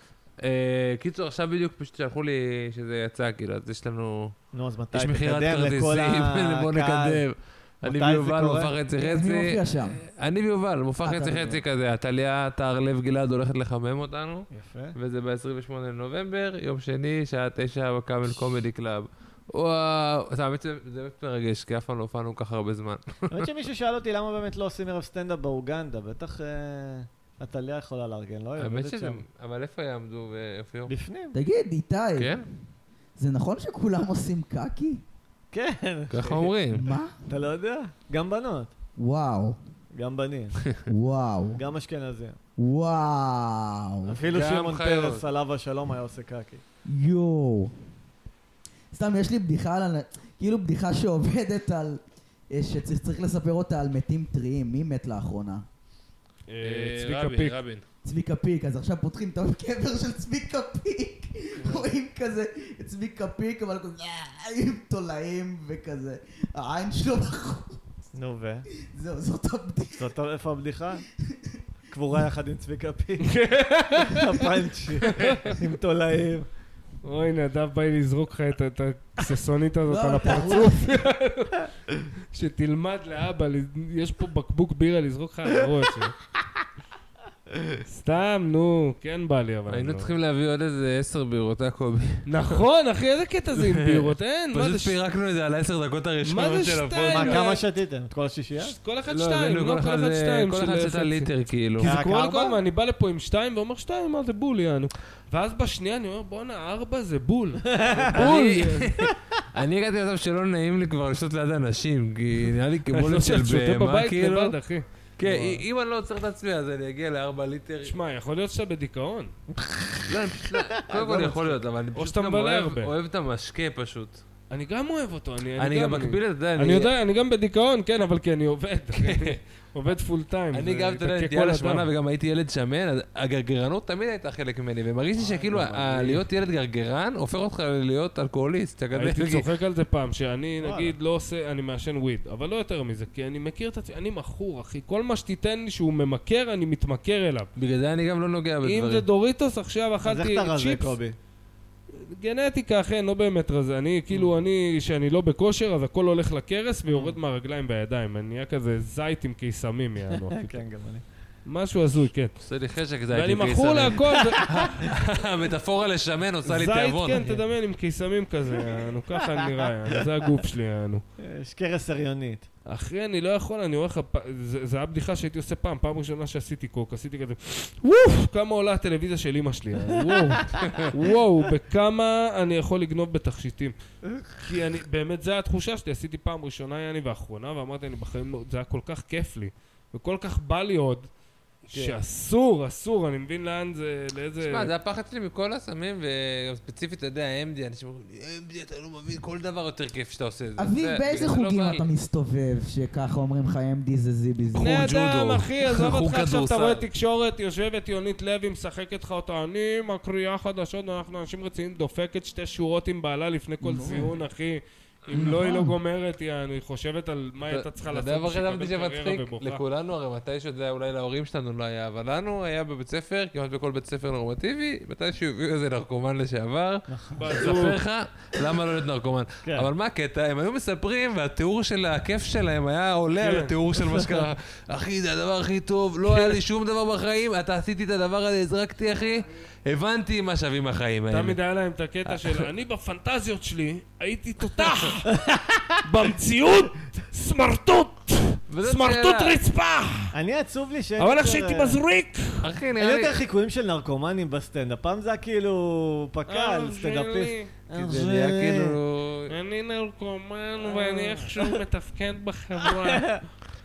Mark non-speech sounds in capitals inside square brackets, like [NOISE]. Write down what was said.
אה, קיצור, עכשיו בדיוק פשוט שלחו לי שזה יצא, כאילו, אז יש לנו... נו, אז מתי? יש מכירת תקדם לכל כרטיסים, [LAUGHS] בוא הקהל. נקדם. אני מתי זה ויובל, קורה? מופע חצי מי חצי. מופיע שם? אני ויובל, מופע אה, חצי אתה חצי כזה. הטליה טהרלב גלעד הולכת לחמם אותנו, יפה. וזה ב-28 לנובמבר, יום שני, שעה תשע בקאמל קומדי קלאב. וואו, זה באמת- זה באמת מרגש, כי אף פעם לא הופענו ככה הרבה זמן. האמת שמישהו שאל אותי למה באמת לא עושים ערב סטנדאפ באוגנדה, בטח אה, עתליה יכולה לארגן, לא? היא האמת עובדת שזה... שם. אבל איפה יעמדו ואיפה יום? בפנים, תגיד, איתי, כן? זה נכון שכולם עושים קקי? כן. [LAUGHS] ככה אומרים. מה? אתה לא יודע? גם בנות, וואו, גם [LAUGHS] בנים, וואו, גם אשכנזים. וואו, אפילו גם שמעון חיות. פרס, עליו השלום, היה עושה קקי. יואו. סתם, יש לי בדיחה על... ה- כאילו בדיחה שעובדת על... אה, שצריך צריך לספר אותה על מתים טריים. מי מת לאחרונה? אה, צביקה רבין, פיק. רבין. צביקה פיק, אז עכשיו פותחים את הקבר של צביקה פיק, [LAUGHS] רואים כזה את צביקה פיק, אבל כזה "אה", עם תולעים וכזה, העין שלו בחוץ. נו ו? זהו, זאת הבדיחה. זאת איפה הבדיחה? קבורה יחד עם צביקה [LAUGHS] פיק. הפאנצ'י, עם תולעים. אוי, נדב, בא לי לזרוק לך את- את הקססונית הזאת לא, על אתה- הפרצוף. שתלמד לאבא, ל- יש פה בקבוק בירה לזרוק לך על הראש. אה. סתם, נו, כן בא לי אבל. היינו לא. צריכים להביא עוד איזה עשר בירות, אה קובי? נכון, אחי, איזה קטע זה עם בירות, אין, [LAUGHS] מה זה פשוט ש... פירקנו את זה על עשר דקות מה זה הראשונות של שתיים? הפרק. מה, אה, כמה שתיתם? את כל השישייה? ש- כל אחד לא, שתיים, הבאנו, לא, כל אחד אה, שתיים. כל של אחד שתה חצי. ליטר, כאילו. כי זה רק קורה לי ארבע? כל הזמן, אני בא לפה עם שתיים ואומר שתיים, מה זה בול, יענו. ואז בשנייה אני אומר, בואנה, ארבע זה בול. זה בול. [LAUGHS] אני- אני הגעתי למצב שלא נעים לי כבר לשתות ליד אנשים, כי [LAUGHS] נראה לי אני קיבולת חושב של שאני שותה בהמה, בבית כאילו. לבד, אחי. כן, אם- אם אני לא עוצר את עצמי, אז אני אגיע לארבע ליטר. שמע, יכול להיות שאתה בדיכאון. לא, אני [LAUGHS] פשוט לא... קודם כל יכול להיות, אבל אני פשוט שאתה גם מבלה אוהב- הרבה. אוהב את המשקה פשוט. אני גם אוהב אותו, אני אני גם מקביל את זה, אני יודע, אני גם בדיכאון, כן, אבל כי אני עובד. אני עובד פול טיים. אני זה גם, אתה יודע, תכה הייתי על כל השמנה אדם. וגם הייתי ילד שמן, אז הגרגרנות תמיד הייתה חלק ממני, ומרגיש לי שכאילו, גם ה- אני. להיות ילד גרגרן הופך אותך להיות אלכוהוליסט. אתה כזה- הייתי כי- צוחק על זה פעם, שאני וואלה. נגיד לא עושה, אני מעשן וויד, אבל לא יותר מזה, כי אני מכיר את עצמי, אני מכור, אחי. כל מה שתיתן לי שהוא ממכר, אני מתמכר אליו. בגלל זה אני גם לא נוגע אם זה בדברים. דוריטוס, עכשיו אז איך אכלתי אתה רזה, צ'יפס. קובי? גנטיקה, אכן, לא באמת רזה. אני, כאילו, אני, שאני לא בכושר, אז הכל הולך לקרס ויורד מהרגליים והידיים. אני נהיה כזה זית עם קיסמים, יענו. כן, גם אני. משהו הזוי, כן. עושה לי חשק, זה ואני הייתי מכור קיסמים. להכל, זה- [LAUGHS] המטאפורה לשמן עושה לי זית, תיאבון. כן, תדמיין עם קיסמים כזה, יענו, ככה אני נראה, יענו, זה הגוף שלי, יענו. יש קרס הריונית. אחי, אני לא יכול, אני אומר לך, פ- זה זה היה בדיחה שהייתי עושה פעם, פעם ראשונה שעשיתי קוק, עשיתי כזה, וואו, כמה עולה הטלוויזיה של אמא שלי, וואו, וואו, בכמה אני יכול לגנוב בתכשיטים. כי אני, באמת, זו התחושה שלי, עשיתי פעם ראשונה, יעני, ואחרונה, ואמרתי, אני בחיים לא, זה היה כל כך כיף לי, וכל כך בא לי עוד, שאסור, אסור, אני מבין לאן זה, לאיזה... תשמע, זה הפחד שלי מכל הסמים, וגם ספציפית, אתה יודע, AMD, אנשים אומרים לי, AMD, אתה לא מבין, כל דבר יותר כיף שאתה עושה את זה. אביב, זה- באיזה זה לא חוגים בא נכון. לי. אתה מסתובב שככה אומרים לך MD זה זיבי זה? בני חוג אדם, ג'ודו. אחי, עזוב חוג אותך עכשיו, אתה כדורסל. רואה תקשורת, יושבת יונית לוי, משחקת לך אותה, אני מקריאה חדשות, אנחנו אנשים רציניים, דופקת שתי שורות עם בעלה לפני כל ציון, אחי. אם לא, היא לא גומרת, היא היא חושבת על מה היא הייתה צריכה אה, נכון. אתה לעשות יודע מה חשבתי בשביל לקבל קריירה שמצחיק? ובוכה. לכולנו, הרי מתישהו, זה היה אולי להורים שלנו לא היה, אבל לנו היה בבית ספר, כמעט בכל בית ספר נורמטיבי, מתישהו הביאו איזה נרקומן לשעבר. בזוג. אספר לך למה לא להיות נרקומן. כן. אבל מה הקטע? הם היו מספרים, והתיאור של הכיף שלהם היה עולה על כן. התיאור של מה שקרה. אחי, זה הדבר הכי טוב, לא היה לי שום דבר בחיים, אתה עשיתי את הדבר הזה, הזרקתי, אחי, הבנתי מה שווים החיים האלה. תמיד היה להם את הקטע של אני בפנטזיות שלי הייתי תותח, במציאות סמרטוט, וזאת סמרטוט שאלה. רצפה, אני עצוב לי שאין... אבל יותר, איך שהייתי אה, מזריק, אחי, אין נראה לי... יותר חיקויים של נרקומנים בסטנדאפ. פעם זה היה כאילו פק"ל, אח סטנדאפיסט. אה, שלי. כי זה נהיה כאילו... אני נרקומן ואני איכשהו מתפקד בחברה.